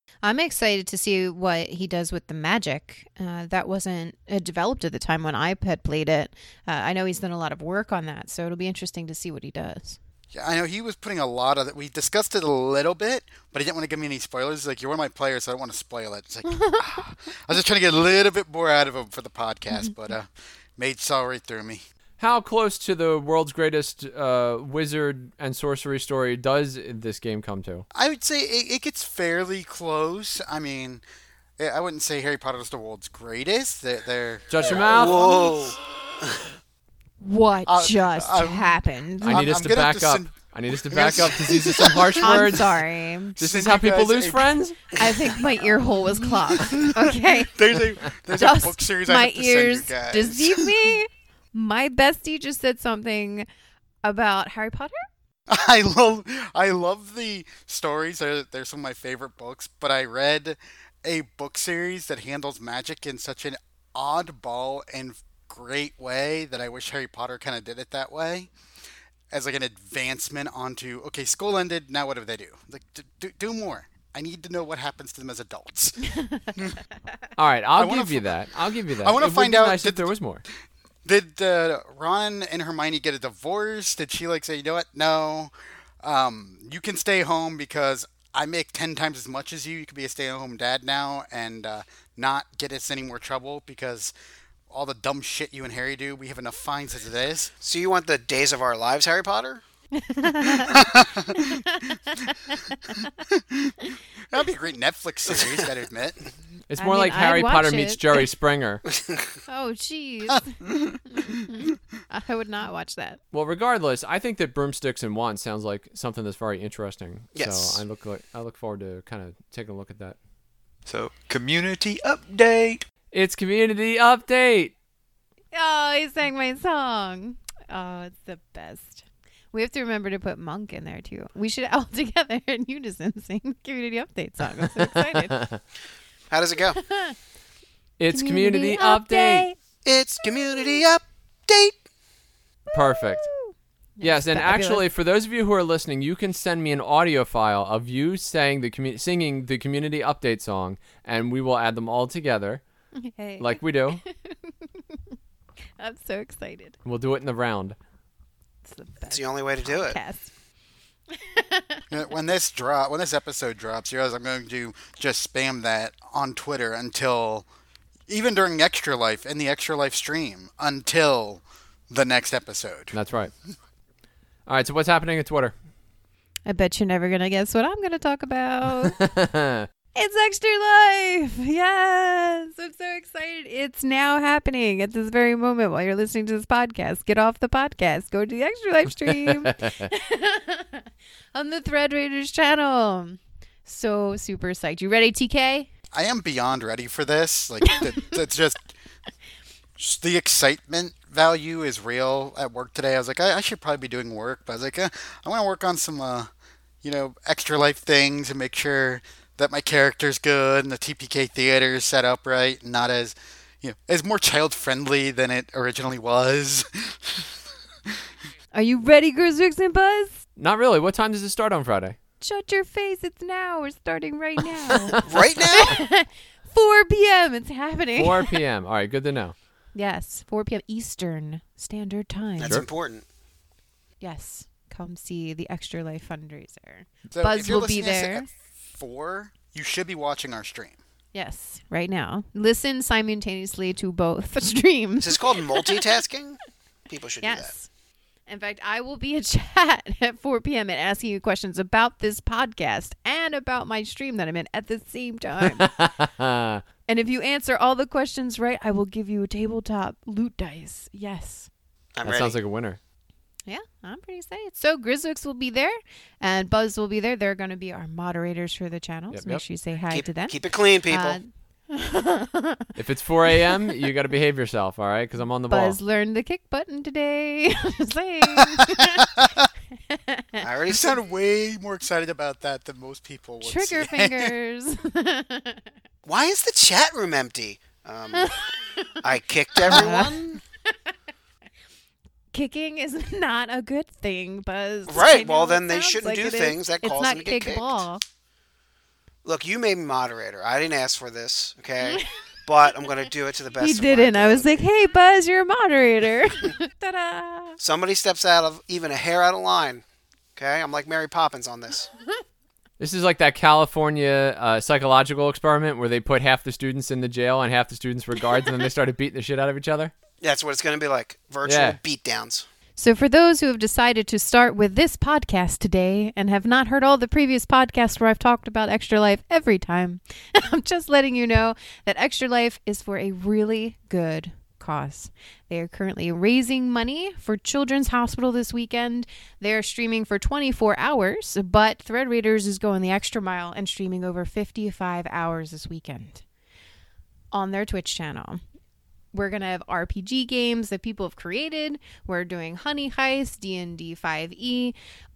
I'm excited to see what he does with the magic. Uh, that wasn't uh, developed at the time when I had played it. Uh, I know he's done a lot of work on that, so it'll be interesting to see what he does. Yeah, I know he was putting a lot of it. We discussed it a little bit, but he didn't want to give me any spoilers. He's like, you're one of my players, so I don't want to spoil it. It's like, ah. I was just trying to get a little bit more out of him for the podcast, but uh, Mage saw right through me. How close to the world's greatest uh, wizard and sorcery story does this game come to? I would say it, it gets fairly close. I mean, I I wouldn't say Harry Potter is the world's greatest. They're, they're Shut your mouth. Whoa. What Uh, just uh, happened? I need I'm- us I'm to gonna have back to up. send- I need us to I'm gonna back up s- because these are some harsh I'm words. sorry. This Send is how you people guys lose a- friends. I think my ear hole was clogged. Okay. there's a there's Just a book series I my have to ears send you guys. deceive me. My bestie just said something about Harry Potter. I love I love the stories. They're, they're some of my favorite books. But I read a book series that handles magic in such an oddball and great way that I wish Harry Potter kind of did it that way, as like an advancement onto okay, school ended. Now what do they do? Like d- do, do more. I need to know what happens to them as adults. All right, I'll wanna give you f- that. I'll give you that. I wanna It would find be out nice if that- there was more. Did uh, Ron and Hermione get a divorce? Did she like say, you know what? No, um, you can stay home because I make ten times as much as you. You could be a stay-at-home dad now and uh, not get us any more trouble because all the dumb shit you and Harry do, we have enough fines as it is. So you want the Days of Our Lives Harry Potter? That'd be a great Netflix series, gotta admit. It's I more mean, like I'd Harry watch Potter meets it. Jerry Springer. Oh, jeez. Uh, I would not watch that. well, regardless, I think that broomsticks and wands sounds like something that's very interesting. Yes. So I look like I look forward to kind of taking a look at that. So, community update. It's community update. Oh, he sang my song. Oh, it's the best. We have to remember to put Monk in there too. We should all together in unison sing the community update song. I'm so excited. How does it go? It's community, update. it's community update. Perfect. Yes, and fabulous. actually, for those of you who are listening, you can send me an audio file of you saying the commu- singing the community update song, and we will add them all together Hey, like we do. I'm so excited. we'll do it in the round. It's the It's best the only way to do it. cast. You know, When this drop, when this episode drops, you realize I'm going to just spam that on Twitter until, even during Extra Life and the Extra Life stream, until the next episode. That's right. All right, so what's happening at Twitter? I bet you're never gonna guess what I'm gonna talk about. It's Extra Life! Yes! I'm so excited. It's now happening at this very moment while you're listening to this podcast. Get off the podcast. Go to the Extra Life stream on the Thread Raiders channel. So super psyched. You ready, TK? I am beyond ready for this. Like the, that's just just the excitement value is real. At work today, I was like, I, I should probably be doing work, but I was like, eh, I want to work on some, uh, you know, extra life things and make sure that my character's good and the TPK theater is set up right and not as, you know, as more child friendly than it originally was. Are you ready, Girls, Ricks, and Buzz? Not really. What time does it start on Friday? Shut your face. It's now. We're starting right now. Right now? 4 p.m. It's happening. 4 p.m. All right, good to know. Yes, 4 p.m. Eastern Standard Time. That's important. Yes. Come see the Extra Life fundraiser. So Buzz if you're will be listening to this there. at four, you should be watching our stream. Yes, right now. Listen simultaneously to both streams. Is this called multitasking? People should do that. yes. In fact, I will be in chat at 4 p.m. and asking you questions about this podcast and about my stream that I'm in at the same time. and if you answer all the questions right, I will give you a tabletop loot dice. Yes. I'm that ready. sounds like a winner. Yeah, I'm pretty excited. So Grizzlix will be there, and Buzz will be there. They're going to be our moderators for the channel. Yep, so make yep. sure you say hi keep, to them. keep it clean, people. Uh, If it's 4 a.m., you got to behave yourself, all right? Because I'm on the Buzz ball. learned the kick button today. Just saying. I already You said sounded way more excited about that than most people would. Trigger fingers. Why is the chat room empty? Um, I kicked Uh-huh. everyone. Kicking is not a good thing, Buzz. Right, I know well, it then they sounds shouldn't like do it is. things that it's cause not them to get kick kicked. ball. Look, you made me moderator. I didn't ask for this, okay? but I'm going to do it to the best. He of my didn't. I was ability. like, "Hey, Buzz, you're a moderator." Ta-da! Somebody steps out of even a hair out of line. Okay, I'm like Mary Poppins on this. This is like that California uh, psychological experiment where they put half the students in the jail and half the students were guards, and then they started beating the shit out of each other. That's what it's going to be like. Virtual Yeah. beatdowns. So, for those who have decided to start with this podcast today and have not heard all the previous podcasts where I've talked about Extra Life every time, I'm just letting you know that Extra Life is for a really good cause. They are currently raising money for Children's Hospital this weekend. They are streaming for 24 hours, but Threadreaders is going the extra mile and streaming over 55 hours this weekend on their Twitch channel. We're going to have RPG games that people have created. We're doing Honey Heist, D&D 5e, E,